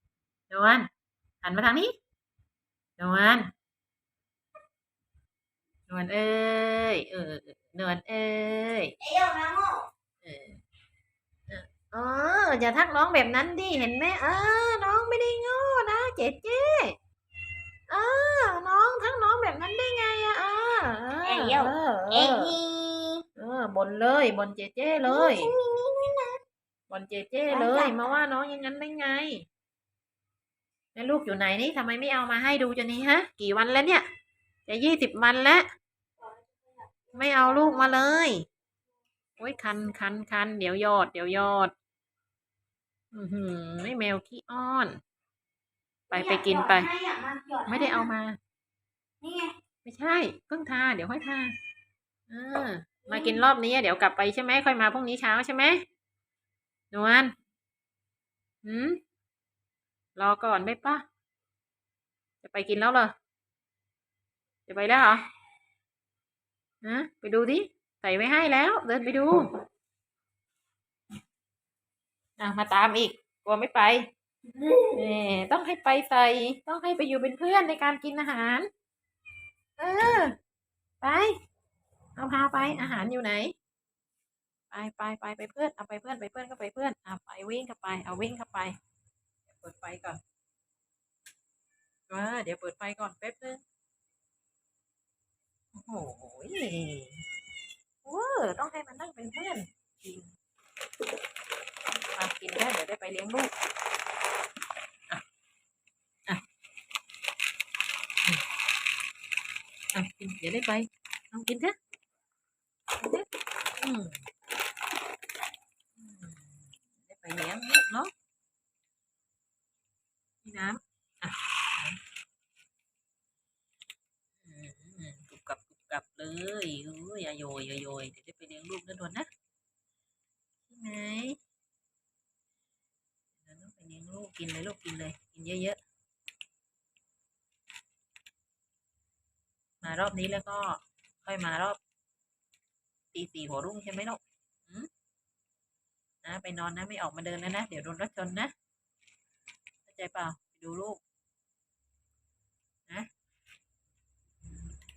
นวลหันมาทางนี้นวลนวลเอ้ยเออนวลเอ้ยไอ้เหี้ยมาโง่เออเออเอออย่าทักน้องแบบนั้นดิเห็นไหมเออ น้องไม่ได้โง่นะเจ๊เจ๊เออ น้องทักน้องแบบนั้นได้ไงอะเออเออไอ้เหี้ยเออเอไอ้อนี่เออบ่นเลยบ่นเจ๊เจ๊เลยบ่นเจ๊เจ๊เลยมาว่าน้องอย่างนั้นได้ไง แม่ลูกอยู่ไหนนี่ทำไมไม่เอามาให้ดูจนนี้ฮะ กี่วันแล้วเนี่ย จะยี่สิบวันแล้ว ไม่เอาลูกมาเลยโอ้ยคันคันคันเดี๋ยวยอด เดี๋ยวยอด อือหือไม่แมวขี้อ้อน ไปไปกินไปให้อยากมาหยอดให้ไม่ได้เอามา นี่ไงไม่ใช่เพิ่งทาเดี๋ยวค่อยทาเออ มากินรอบนี้เดี๋ยวกลับไปใช่ไหมค่อยมาพรุ่งนี้เช้าใช่ไหมนวลหืม รอก่อนได้ปะจะไปกินแล้วเหรอ จะไปแล้วเหรอนะไปดูดิ ใส่ไว้ให้แล้ว เดินไปดู อะ มาตามอีก กลัวไม่ไปเน่ต้องให้ไปใส่ ต้องให้ไปอยู่เป็นเพื่อนในการกินอาหาร เออ ไป เอาพาไป อาหารอยู่ไหน ไปไปไปไปเพื่อน เอาไปเพื่อนไปเพื่อนก็ไปเพื่อน เอาไปวิ่งเข้าไป เอาวิ่งเข้าไป เปิดไฟก่อนเออเดี๋ยวเปิดไฟก่อนแป๊บนึงโอ้โหเวอร์ต้องให้มันนั่งเป็นเพื่อนกินมากินได้เดี๋ยวได้ไปเลี้ยงลูกอะอะอะกินเดี๋ยวได้ไปลองกินเถอะกินเถอะอืมได้ไปเลี้ยงลูกเนาะ นี่น้ำอะอืมอืมกรุบกับกรุบกับเลยเอ้ยอย่าโยยอย่าโยยเดี๋ยวได้ไปเลี้ยงลูกนะดวนนะใช่ไหมเดี๋ยวต้องไปเลี้ยงลูกกินเลยลูกกินเลย กินเยอะๆมารอบนี้แล้วก็ค่อยมารอบตีสี่หัวรุ่งใช่ไหมลูกหืมนะไปนอนนะไม่ออกมาเดินแล้วนะ เดี๋ยวโดนรถชนนะ ใจเปล่าไปดูลูกนะ